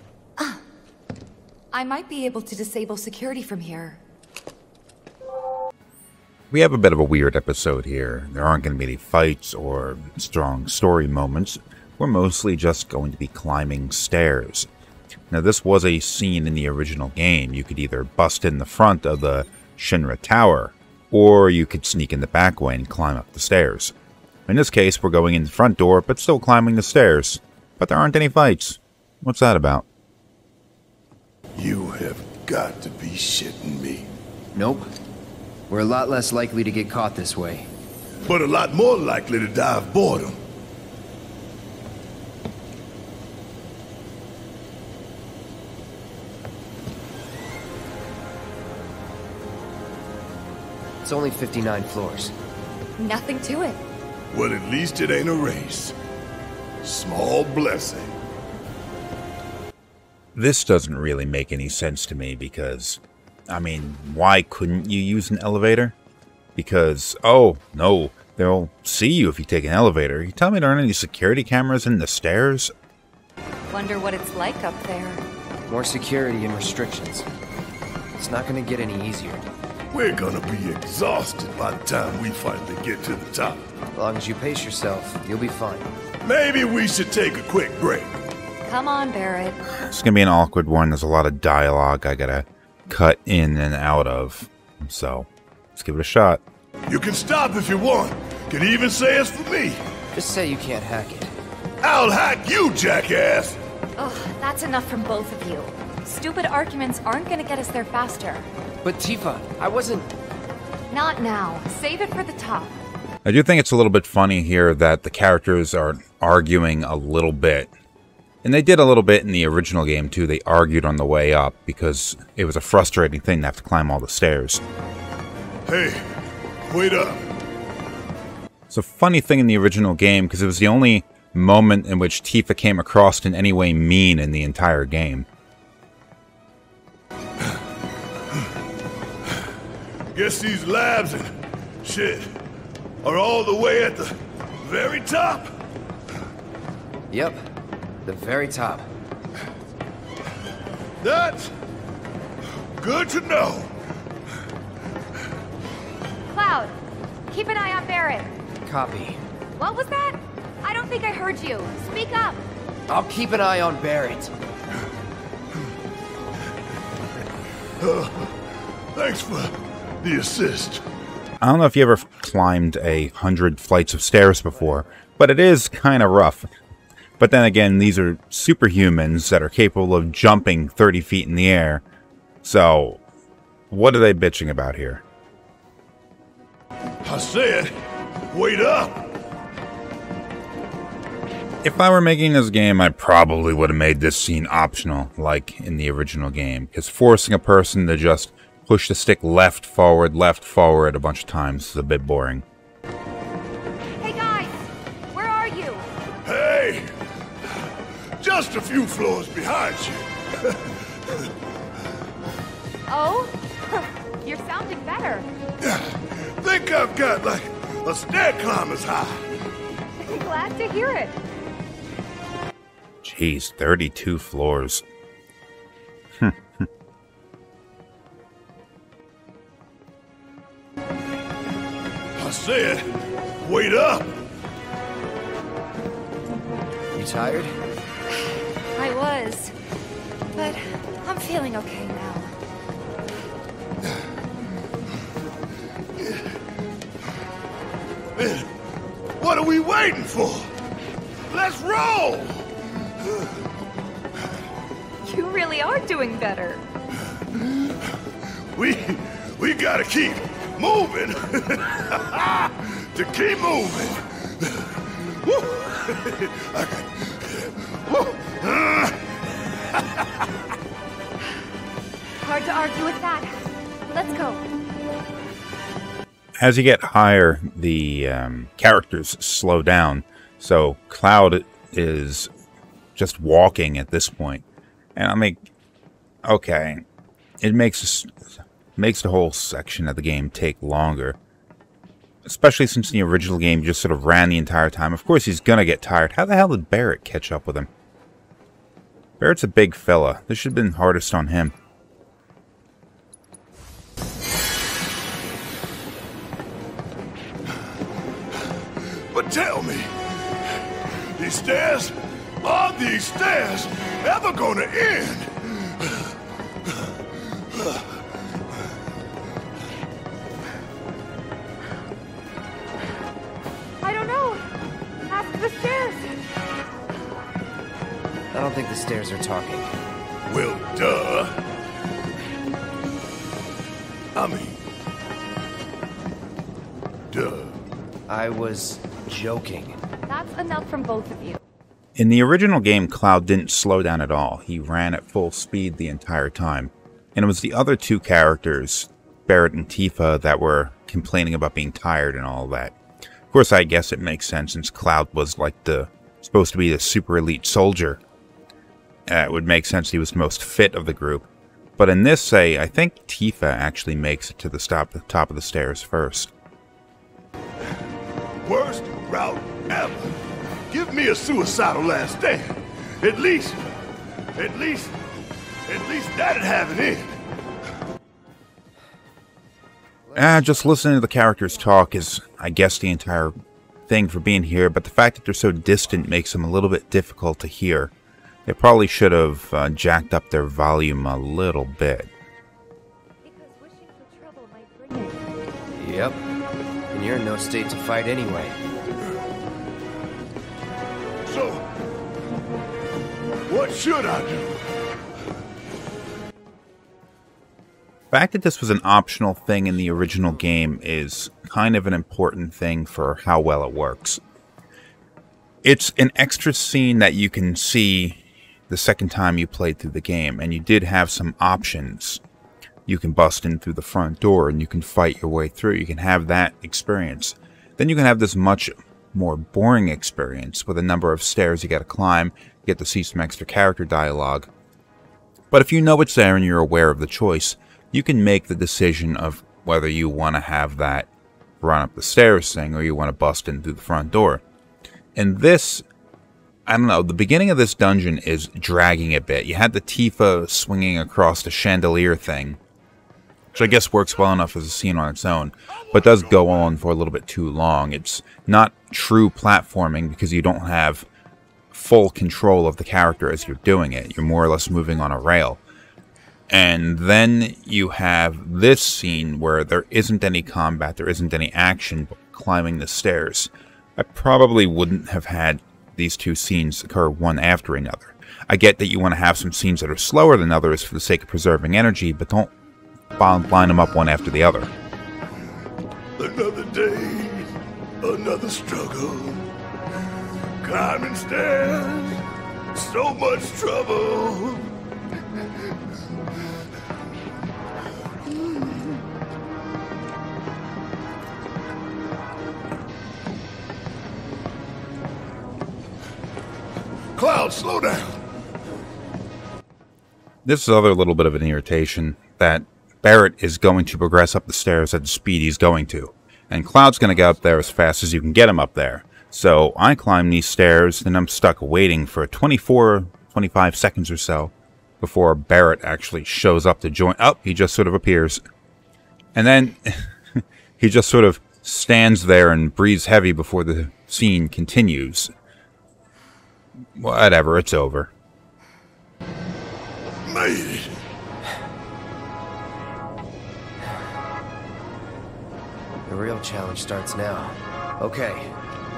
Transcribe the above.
Ah, I might be able to disable security from here. We have a bit of a weird episode here. There aren't going to be any fights or strong story moments. We're mostly just going to be climbing stairs. Now, this was a scene in the original game. You could either bust in the front of the Shinra Tower, or you could sneak in the back way and climb up the stairs. In this case, we're going in the front door, but still climbing the stairs. But there aren't any fights. What's that about? You have got to be shitting me. Nope. We're a lot less likely to get caught this way. But a lot more likely to die of boredom. It's only 59 floors. Nothing to it. Well, at least it ain't a race. Small blessing. This doesn't really make any sense to me because, I mean, why couldn't you use an elevator? Because, oh, no, they'll see you if you take an elevator. You tell me there aren't any security cameras in the stairs? Wonder what it's like up there. More security and restrictions. It's not gonna get any easier. We're gonna be exhausted by the time we finally get to the top. As long as you pace yourself, you'll be fine. Maybe we should take a quick break. Come on, Barret. It's gonna be an awkward one. There's a lot of dialogue I gotta cut in and out of. So, let's give it a shot. You can stop if you want. Can even say it's for me. Just say you can't hack it. I'll hack you, jackass! Ugh, that's enough from both of you. Stupid arguments aren't gonna get us there faster. But Tifa, I wasn't... Not now. Save it for the top. I do think it's a little bit funny here that the characters are arguing a little bit. And they did a little bit in the original game too. They argued on the way up because it was a frustrating thing to have to climb all the stairs. Hey, wait up. It's a funny thing in the original game because it was the only moment in which Tifa came across in any way mean in the entire game. Guess these labs and shit are all the way at the very top. Yep. The very top. That's good to know. Cloud, keep an eye on Barret. Copy. What was that? I don't think I heard you. Speak up. I'll keep an eye on Barret. Thanks for the assist. I don't know if you ever climbed a hundred flights of stairs before, but it is kind of rough. But then again, these are superhumans that are capable of jumping 30 feet in the air. So, what are they bitching about here? I said, wait up. If I were making this game, I probably would have made this scene optional, like in the original game, because forcing a person to just push the stick left, forward, left, forward a bunch of times It's a bit boring. Hey guys, where are you? Hey, just a few floors behind you. Oh? You're sounding better. Think I've got like a stair climber's high. Glad to hear it. Jeez, 32 floors. Said, wait up. You tired? I was. But I'm feeling okay now. Then what are we waiting for? Let's roll. You really are doing better. We we gotta keep moving. to keep moving. Woo. I got- woo. Hard to argue with that. Let's go. As you get higher, the um, characters slow down. So Cloud is just walking at this point, and I mean, okay, it makes us- makes the whole section of the game take longer. Especially since in the original game, just sort of ran the entire time. Of course, he's gonna get tired. How the hell did Barret catch up with him? Barret's a big fella. This should have been hardest on him. But tell me, these stairs, are these stairs ever gonna end? Ask the stairs. I don't think the stairs are talking. Well, duh. I mean, duh. I was joking. That's enough from both of you. In the original game, Cloud didn't slow down at all. He ran at full speed the entire time. And it was the other two characters, Barret and Tifa, that were complaining about being tired and all that. Of course, I guess it makes sense since Cloud was like the supposed to be the super elite soldier. Uh, it would make sense he was most fit of the group. But in this, say, I think Tifa actually makes it to the stop, the top of the stairs first. Worst route ever. Give me a suicidal last stand. At least, at least, at least that'd have an in. Ah, just listening to the characters talk is, I guess, the entire thing for being here, but the fact that they're so distant makes them a little bit difficult to hear. They probably should have uh, jacked up their volume a little bit. Because wishing for trouble might bring it. Yep. And you're in no state to fight anyway. So, what should I do? Fact that this was an optional thing in the original game is kind of an important thing for how well it works. It's an extra scene that you can see the second time you played through the game, and you did have some options. You can bust in through the front door and you can fight your way through. You can have that experience. Then you can have this much more boring experience with a number of stairs you gotta climb, get to see some extra character dialogue. But if you know it's there and you're aware of the choice, you can make the decision of whether you want to have that run up the stairs thing or you want to bust in through the front door. And this, I don't know, the beginning of this dungeon is dragging a bit. You had the Tifa swinging across the chandelier thing, which I guess works well enough as a scene on its own, but does go on for a little bit too long. It's not true platforming because you don't have full control of the character as you're doing it. You're more or less moving on a rail. And then you have this scene where there isn't any combat, there isn't any action climbing the stairs. I probably wouldn't have had these two scenes occur one after another. I get that you want to have some scenes that are slower than others for the sake of preserving energy, but don't line them up one after the other. Another day, another struggle. Climbing stairs, so much trouble. Cloud, slow down. This is other little bit of an irritation that Barret is going to progress up the stairs at the speed he's going to. And Cloud's going to get up there as fast as you can get him up there. So I climb these stairs, and I'm stuck waiting for 24, 25 seconds or so before Barret actually shows up to join. Oh, he just sort of appears. And then he just sort of stands there and breathes heavy before the scene continues. Whatever, it's over. Made it. The real challenge starts now. Okay,